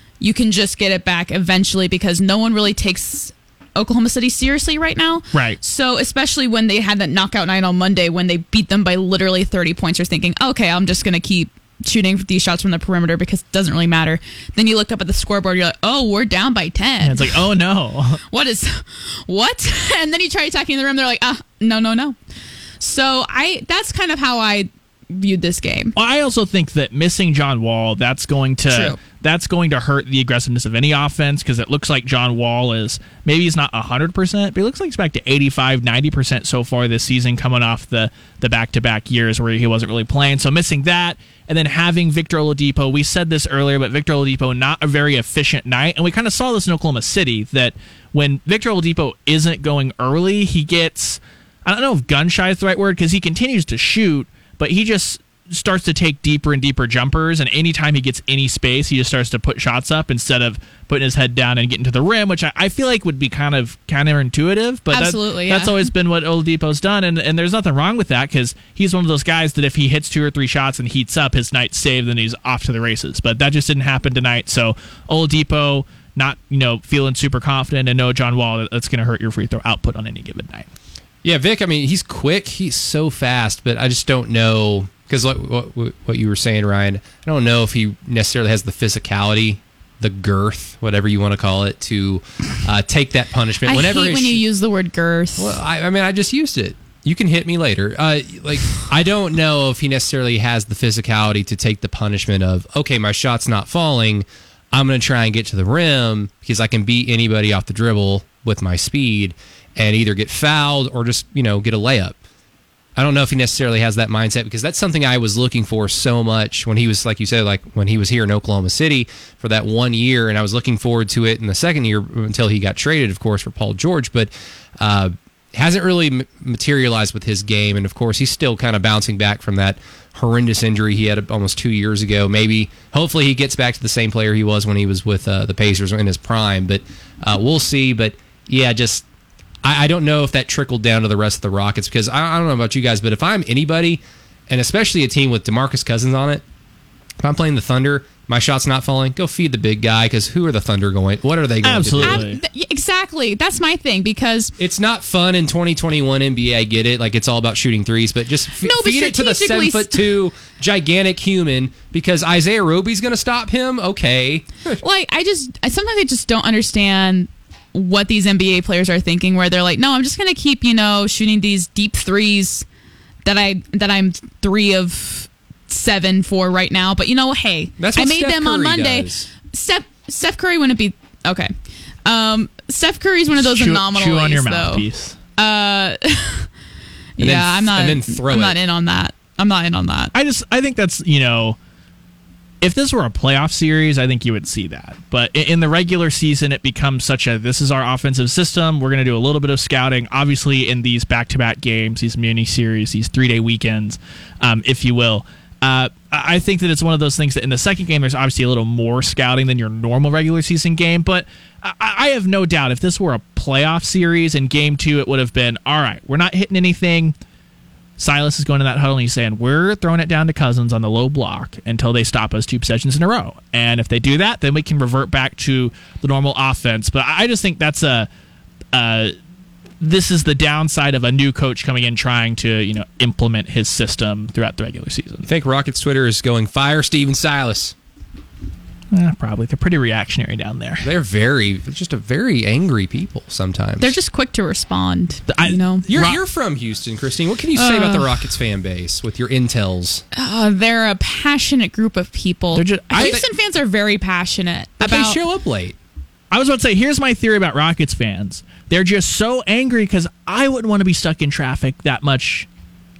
you can just get it back eventually because no one really takes Oklahoma City seriously right now. Right. So especially when they had that knockout night on Monday when they beat them by literally 30 points, you're thinking, okay, I'm just going to keep shooting these shots from the perimeter because it doesn't really matter. Then you look up at the scoreboard, you're like, oh, we're down by 10. And it's like, oh no. what is, what? And then you try attacking the rim, they're like, ah, no, no, no. So I, that's kind of how I viewed this game. Well, I also think that missing John Wall, that's going to True. That's going to hurt the aggressiveness of any offense because it looks like John Wall is maybe he's not 100%, but he looks like he's back to 85, 90% so far this season coming off the the back-to-back years where he wasn't really playing. So missing that and then having Victor Oladipo, we said this earlier, but Victor Oladipo not a very efficient night, and we kind of saw this in Oklahoma City that when Victor Oladipo isn't going early, he gets I don't know if gun shy is the right word because he continues to shoot, but he just starts to take deeper and deeper jumpers. And anytime he gets any space, he just starts to put shots up instead of putting his head down and getting to the rim, which I, I feel like would be kind of counterintuitive. But that- Absolutely, that's always been what Oladipo's done, and, and there's nothing wrong with that because he's one of those guys that if he hits two or three shots and heats up, his night's saved, and he's off to the races. But that just didn't happen tonight. So Oladipo. Not you know feeling super confident and no John Wall that's going to hurt your free throw output on any given night. Yeah, Vic. I mean, he's quick. He's so fast, but I just don't know because what, what what you were saying, Ryan. I don't know if he necessarily has the physicality, the girth, whatever you want to call it, to uh, take that punishment. I Whenever hate when you use the word girth. Well, I, I mean, I just used it. You can hit me later. Uh, like, I don't know if he necessarily has the physicality to take the punishment of, okay, my shot's not falling. I'm going to try and get to the rim because I can beat anybody off the dribble with my speed and either get fouled or just, you know, get a layup. I don't know if he necessarily has that mindset because that's something I was looking for so much when he was, like you said, like when he was here in Oklahoma City for that one year, and I was looking forward to it in the second year until he got traded, of course, for Paul George. But uh, hasn't really materialized with his game, and of course, he's still kind of bouncing back from that horrendous injury he had almost two years ago. Maybe, hopefully, he gets back to the same player he was when he was with uh, the Pacers in his prime. But uh, we'll see. But yeah, just I, I don't know if that trickled down to the rest of the Rockets because I, I don't know about you guys, but if I'm anybody, and especially a team with Demarcus Cousins on it, if I'm playing the Thunder, my shot's not falling. Go feed the big guy because who are the Thunder going? What are they going Absolutely. to do? Ab- th- exactly. That's my thing because It's not fun in 2021 NBA. I get it. Like it's all about shooting threes, but just f- No, but feed it to the seven foot two gigantic human because Isaiah Roby's going to stop him. Okay, like I just I, sometimes I just don't understand what these NBA players are thinking where they're like, no, I'm just gonna keep you know shooting these deep threes that I that I'm three of seven for right now. But you know, hey, That's I made Steph them on Monday. does. Steph Steph Curry wouldn't be okay. Um, Steph Curry's one of those chew, anomalies. chew on your though. mouthpiece. Uh, then yeah, f- I'm not. and then throw I'm it. not in on that. I'm not in on that. I just I think that's you know if this were a playoff series, I think you would see that. But in the regular season, it becomes such a this is our offensive system. We're going to do a little bit of scouting. Obviously, in these back to back games, these mini series, these three day weekends, um, if you will. Uh, I think that it's one of those things that in the second game, there's obviously a little more scouting than your normal regular season game. But I, I have no doubt if this were a playoff series in game two, it would have been all right, we're not hitting anything. Silas is going to that huddle and he's saying, We're throwing it down to Cousins on the low block until they stop us two possessions in a row. And if they do that, then we can revert back to the normal offense. But I just think that's a. Uh, this is the downside of a new coach coming in trying to you know implement his system throughout the regular season. I think Rockets Twitter is going fire Stephen Silas. Eh, probably they're pretty reactionary down there. They're very, just a very angry people sometimes. They're just quick to respond. I- you know, You're, Ro- you're from Houston, Christine. What can you say about the Rockets fan base with your intels? uh, they're a passionate group of people. They're just- I- Houston fans are very passionate But about. they show up late. I was about to say, here's my theory about Rockets fans. They're just so angry because I wouldn't want to be stuck in traffic that much